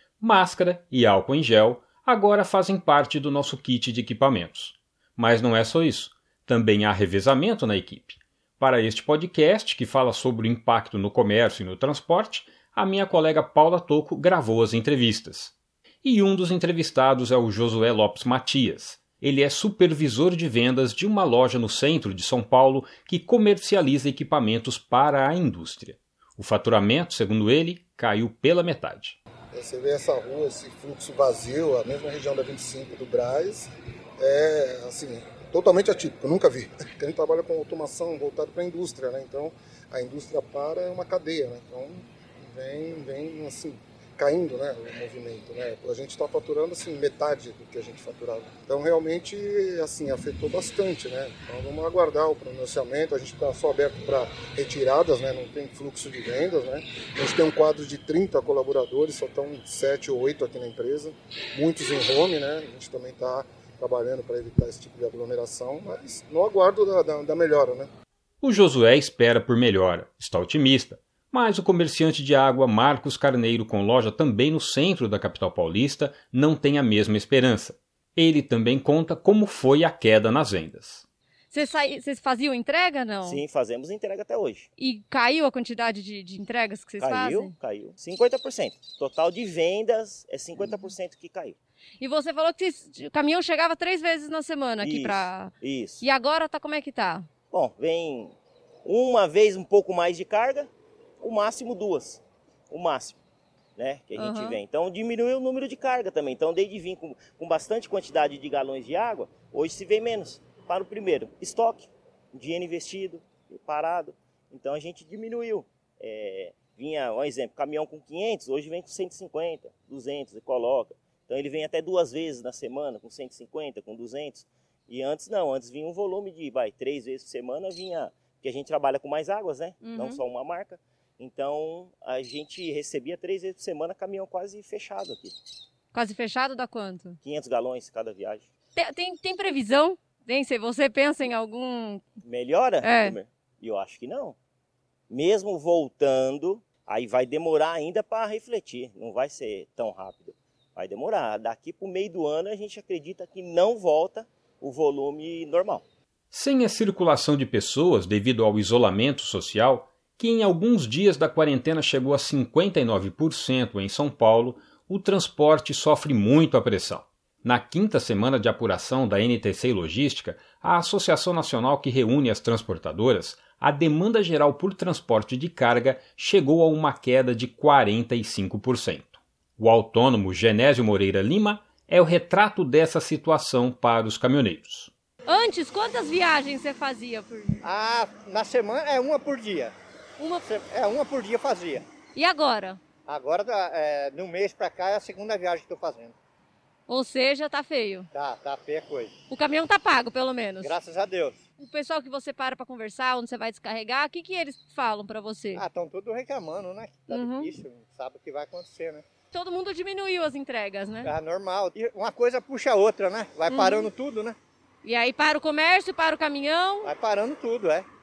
Máscara e álcool em gel agora fazem parte do nosso kit de equipamentos. Mas não é só isso, também há revezamento na equipe. Para este podcast, que fala sobre o impacto no comércio e no transporte, a minha colega Paula Toco gravou as entrevistas. E um dos entrevistados é o Josué Lopes Matias. Ele é supervisor de vendas de uma loja no centro de São Paulo que comercializa equipamentos para a indústria. O faturamento, segundo ele, caiu pela metade. Você vê essa rua, esse fluxo vazio, a mesma região da 25 do Braz, é assim, totalmente atípico, nunca vi. Porque a gente trabalha com automação voltado para a indústria, né? Então a indústria para é uma cadeia, né? Então vem, vem assim, caindo né, o movimento. Né? A gente está faturando assim, metade do que a gente faturava. Então realmente assim, afetou bastante. Né? Então vamos aguardar o pronunciamento, a gente está só aberto para retiradas, né? não tem fluxo de vendas. Né? A gente tem um quadro de 30 colaboradores, só estão 7 ou 8 aqui na empresa, muitos em home, né? a gente também está trabalhando para evitar esse tipo de aglomeração, mas no aguardo da, da, da melhora. Né? O Josué espera por melhora, está otimista mas o comerciante de água Marcos Carneiro, com loja também no centro da capital paulista, não tem a mesma esperança. Ele também conta como foi a queda nas vendas. Vocês, vocês faziam entrega, não? Sim, fazemos entrega até hoje. E caiu a quantidade de, de entregas que vocês caiu, fazem? Caiu, caiu. 50%. Total de vendas é 50% que caiu. E você falou que o caminhão chegava três vezes na semana aqui para. Isso. E agora tá como é que tá? Bom, vem uma vez um pouco mais de carga, o máximo duas, o máximo, né, que a uhum. gente vem. Então diminuiu o número de carga também. Então, desde vir com, com bastante quantidade de galões de água, hoje se vem menos. Para o primeiro, estoque, dinheiro investido, parado. Então a gente diminuiu. É, vinha, um exemplo, caminhão com 500, hoje vem com 150, 200 e coloca. Então ele vem até duas vezes na semana, com 150, com 200. E antes não, antes vinha um volume de, vai, três vezes por semana, vinha, porque a gente trabalha com mais águas, né? Uhum. Não só uma marca. Então a gente recebia três vezes por semana caminhão quase fechado aqui. Quase fechado dá quanto? 500 galões cada viagem. Tem, tem, tem previsão? Tem, se você pensa em algum... Melhora? É. Eu acho que não. Mesmo voltando, aí vai demorar ainda para refletir. Não vai ser tão rápido. Vai demorar. Daqui para o meio do ano a gente acredita que não volta o volume normal. Sem a circulação de pessoas devido ao isolamento social, que em alguns dias da quarentena chegou a 59% em São Paulo, o transporte sofre muito a pressão. Na quinta semana de apuração da NTC Logística, a Associação Nacional que reúne as transportadoras, a demanda geral por transporte de carga chegou a uma queda de 45%. O autônomo Genésio Moreira Lima é o retrato dessa situação para os caminhoneiros. Antes, quantas viagens você fazia por dia? Ah, na semana é uma por dia. Uma... É, uma por dia fazia. E agora? Agora, é, no mês pra cá, é a segunda viagem que tô fazendo. Ou seja, tá feio. Tá, tá feia a coisa. O caminhão tá pago, pelo menos. Graças a Deus. O pessoal que você para pra conversar, onde você vai descarregar, o que, que eles falam pra você? Ah, estão todos reclamando, né? Tá uhum. difícil, sabe o que vai acontecer, né? Todo mundo diminuiu as entregas, né? Ah, normal. E uma coisa puxa a outra, né? Vai uhum. parando tudo, né? E aí para o comércio, para o caminhão. Vai parando tudo, é.